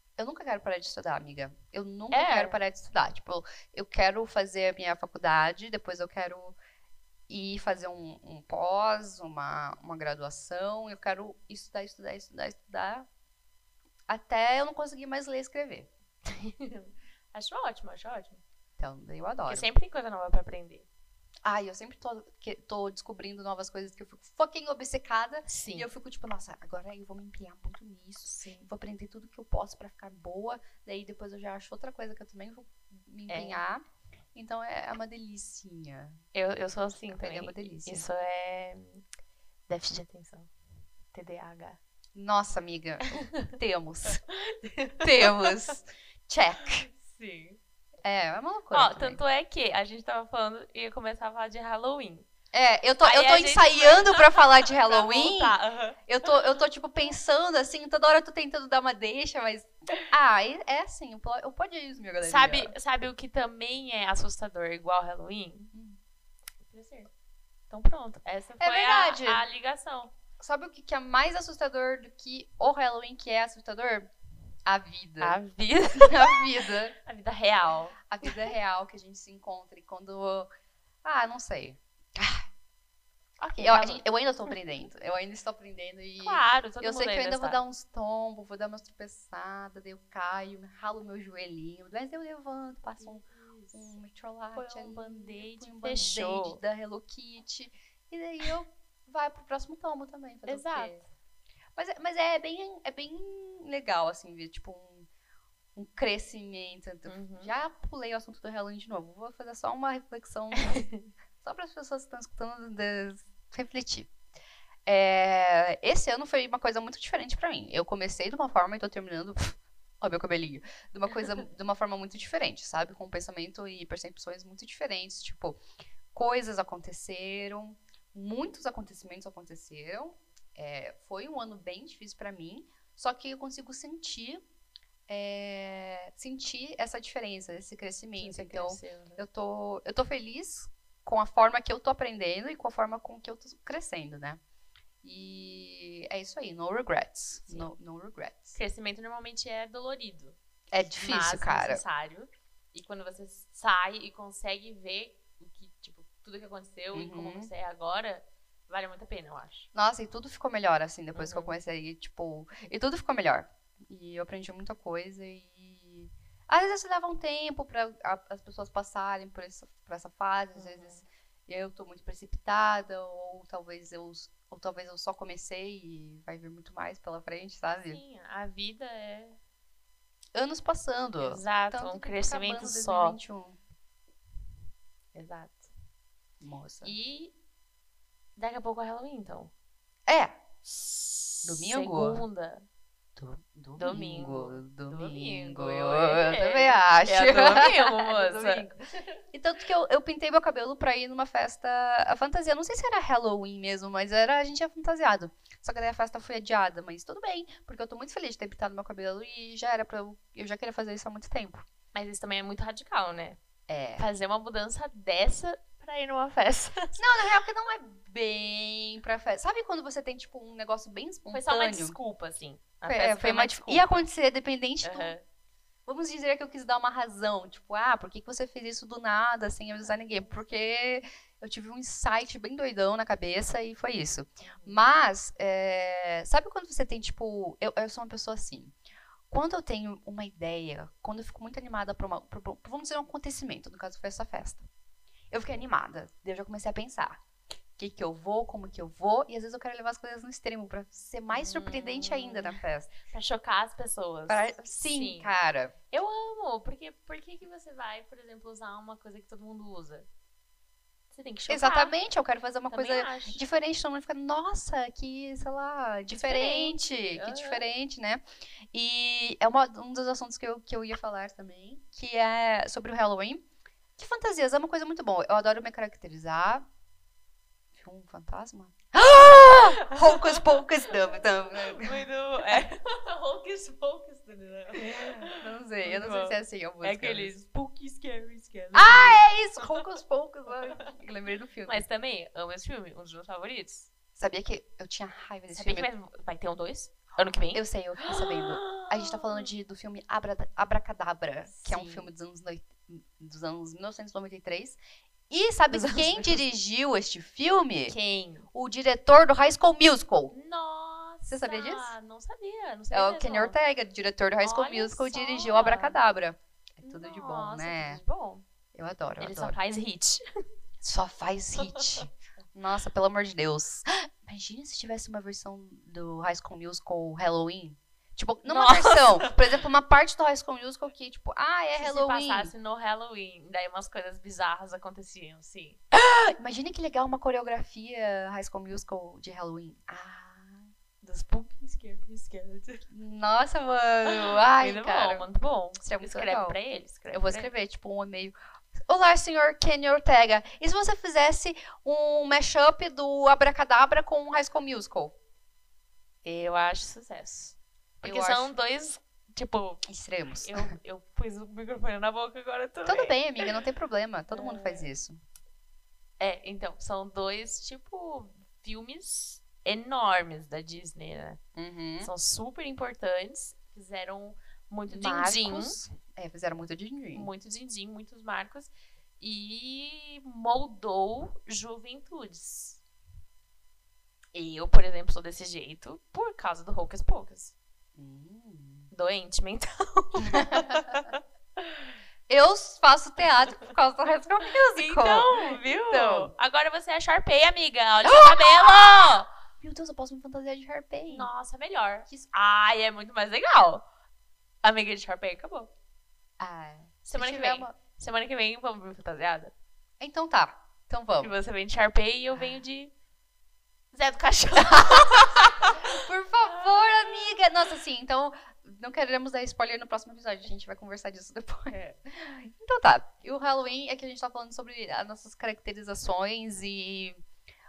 Eu nunca quero parar de estudar, amiga. Eu nunca É. quero parar de estudar. Tipo, eu quero fazer a minha faculdade, depois eu quero ir fazer um, um pós, uma, uma graduação. Eu quero estudar, estudar, estudar, estudar. Até eu não conseguir mais ler e escrever. Acho ótimo, acho ótimo. Então, daí eu adoro. Porque sempre tem coisa nova pra aprender. Ai, eu sempre tô, que- tô descobrindo novas coisas que eu fico fucking obcecada. Sim. E eu fico tipo, nossa, agora eu vou me empenhar muito nisso. Sim. Vou aprender tudo que eu posso pra ficar boa. Daí depois eu já acho outra coisa que eu também vou me É. empenhar. Então é é uma delicinha. Eu, eu sou assim Aprender também. é uma delícia. Isso é déficit de atenção. TDAH. Nossa, amiga. Temos. Temos. Check. Sim. É, é uma loucura. Ó, também. tanto é que a gente tava falando, ia começar a falar de Halloween. É, eu tô, Aí eu tô a gente ensaiando pra falar de Pra Halloween. voltar, aham. Eu tô, eu tô, tipo, pensando assim, toda hora eu tô tentando dar uma deixa, mas. Ah, é é assim, o pó- o podismo, meu galera. Sabe, sabe o que também é assustador igual Halloween? Hum. É Então pronto, essa foi a- verdade. A, ligação. Sabe o que, que é mais assustador do que o Halloween que é assustador? A vida. A vida, A vida. a vida real. A vida real que a gente se encontra. E quando. Ah, não sei. Ok, Eu, a tá gente- eu ainda tô aprendendo. Eu ainda estou aprendendo e. bom. claro, todo Eu mundo sei que eu ainda vou essa. dar um uns tombos, vou dar umas tropeçadas, daí eu caio, ralo meu joelhinho, mas eu levanto, passo um um metrolate Põe um ali, band-aid, põe fechou. da Hello Kitty. E daí eu vai pro próximo tomo também. Fazer Exato. O quê? Mas, é- mas é, bem, é bem legal, assim, ver, tipo, um, um crescimento. Então, Uhum. Já pulei o assunto do Halloween de novo. Vou fazer só uma reflexão, só para as pessoas que estão escutando des- refletir. É, esse ano foi uma coisa muito diferente pra mim. Eu comecei de uma forma e tô terminando. Ó, meu cabelinho. De uma coisa, de uma forma muito diferente, sabe? Com pensamento e percepções muito diferentes. Tipo, coisas aconteceram, muitos acontecimentos aconteceram. É, foi um ano bem difícil pra mim, só que eu consigo sentir, é, sentir essa diferença, esse crescimento. Você então, cresceu, né? eu tô, eu tô feliz com a forma que eu tô aprendendo e com a forma com que eu tô crescendo, né? E é isso aí, no regrets. Sim. No, no regrets. Crescimento normalmente é dolorido. É difícil, mas cara. necessário. E quando você sai e consegue ver o que, tipo, tudo que aconteceu e como Uhum. você é agora, vale muito a pena, eu acho. Nossa, e tudo ficou melhor, assim, depois que eu Uhum. comecei, tipo... E tudo ficou melhor. E eu aprendi muita coisa e... Às vezes leva um tempo pra a- as pessoas passarem por essa, por essa fase, às Uhum. vezes eu tô muito precipitada, ou talvez eu... Ou talvez eu só comecei e vai vir muito mais pela frente, sabe? Sim, a vida é. Anos passando. Exato, Tanto um que tá crescimento acabando só. 2021. Exato. Moça. E daqui a pouco é Halloween, então. É, Domingo? Segunda. Do- domingo. Domingo. Domingo. Domingo, Eu, eu- também é. acho. É domingo, É moça. domingo. E tanto que eu, eu pintei meu cabelo pra ir numa festa. A fantasia, não sei se era Halloween mesmo, mas era a gente ia fantasiado. Só que daí a festa foi adiada, mas tudo bem, porque eu tô muito feliz de ter pintado meu cabelo e já era pra eu. Eu já queria fazer isso há muito tempo. Mas isso também é muito radical, né? É. Fazer uma mudança dessa pra ir numa festa. Não, na real, que não é bem pra festa. Sabe quando você tem, tipo, um negócio bem Foi espontâneo? só uma desculpa, assim. A Foi, festa é, foi uma dif- Ia acontecer, dependente do Aham. Vamos dizer que eu quis dar uma razão, tipo, ah, por que que você fez isso do nada, sem avisar ninguém? Porque eu tive um insight bem doidão na cabeça e foi isso. Mas, é, sabe quando você tem, tipo, eu, eu sou uma pessoa assim, quando eu tenho uma ideia, quando eu fico muito animada para uma, pra- pra- vamos dizer, um acontecimento, no caso foi essa festa, eu fiquei animada, daí eu já comecei a pensar. O que, que eu vou, como que eu vou, e às vezes eu quero levar as coisas no extremo pra ser mais surpreendente ainda na festa. Pra chocar as pessoas. Pra- sim, Sim. cara. Eu amo, porque por que, que você vai, por exemplo, usar uma coisa que todo mundo usa? Você tem que chocar. Exatamente, eu quero fazer uma Também coisa acho. diferente, todo mundo fica, nossa, que, sei lá, diferente, Diferente, que aham. diferente, né? E é uma- um dos assuntos que eu, que eu ia falar também, que é sobre o Halloween, que fantasias é uma coisa muito boa, eu adoro me caracterizar, Viu um fantasma? Ah! Poucas, poucas, não, não, Muito. É. Hocus pocus, entendeu? não sei, eu não Muito sei bom. se é assim a música. É aquele spooky, scary, scary. É isso, poucas, poucas, ai, eu lembrei do filme. Mas também, amo esse filme, um dos meus favoritos. Sabia que eu tinha raiva desse Sabia filme? que vai, vai ter um dois? Ano que vem? Eu sei, eu fiquei sabendo. A gente tá falando de, do filme Abra, Abracadabra, que é um Sim. filme dos anos, noi- dos anos 1993. E sabe Dos anos quem 1993. dirigiu este filme? Quem? O diretor do High School Musical. Nossa! Você sabia disso? Não sabia, não É sabia. o Kenny Ortega, diretor do High School Olha Musical, só. dirigiu Abracadabra. É tudo de bom, né? Tudo de bom. Eu adoro, eu Ele só adoro. faz hit. Só faz hit. Nossa, pelo amor de Deus. Imagina se tivesse uma versão do High School Musical Halloween. Tipo, não uma Nossa. versão. Por exemplo, uma parte do High School Musical que, tipo, ah, é Se Halloween. passasse no Halloween, daí umas coisas bizarras aconteciam, sim. Imagina que legal uma coreografia High School Musical de Halloween. Ah, Do Spooky Scary Skeleton. nossa, mano. Ai, muito cara. bom, muito bom. Isso é muito escreve legal. pra ele, né? escreve Eu vou pra ele. escrever, tipo, um e-mail. Olá, senhor Kenny Ortega. E se você fizesse um mashup do Abracadabra com High School Musical? Eu acho sucesso. Porque Eu são acho- dois, tipo, Extremos. eu, eu pus o microfone na boca agora também. Tudo bem, amiga, não tem problema. Todo mundo faz isso. É, então, são dois, tipo, filmes enormes da Disney, né? Uhum. São super importantes, fizeram muito din-din, Marcos. É, fizeram muito din-din. muito din-din, muitos marcos, e moldou juventudes. Eu, por exemplo, sou desse jeito por causa do Hocus Pocus. Hum. Doente mental. Eu faço teatro por causa do High School Musical. Então, viu? Então. Agora você é a Sharpay, amiga. Olha o seu cabelo! Meu Deus, eu posso me fantasiar de Harpei. Nossa, melhor. Ai, é muito mais legal. Amiga de Sharpay, acabou. Ah, se Semana que tiver vem. uma- Semana que vem vamos vir fantasiada. Então tá. Então E vamos. você vem de Sharpay e eu venho Ah. de Zé do Caixão. Por favor, amiga. Nossa, sim, então não queremos dar spoiler no próximo episódio. A gente vai conversar disso depois. É. Então tá. E o Halloween é que a gente tá falando sobre as nossas caracterizações e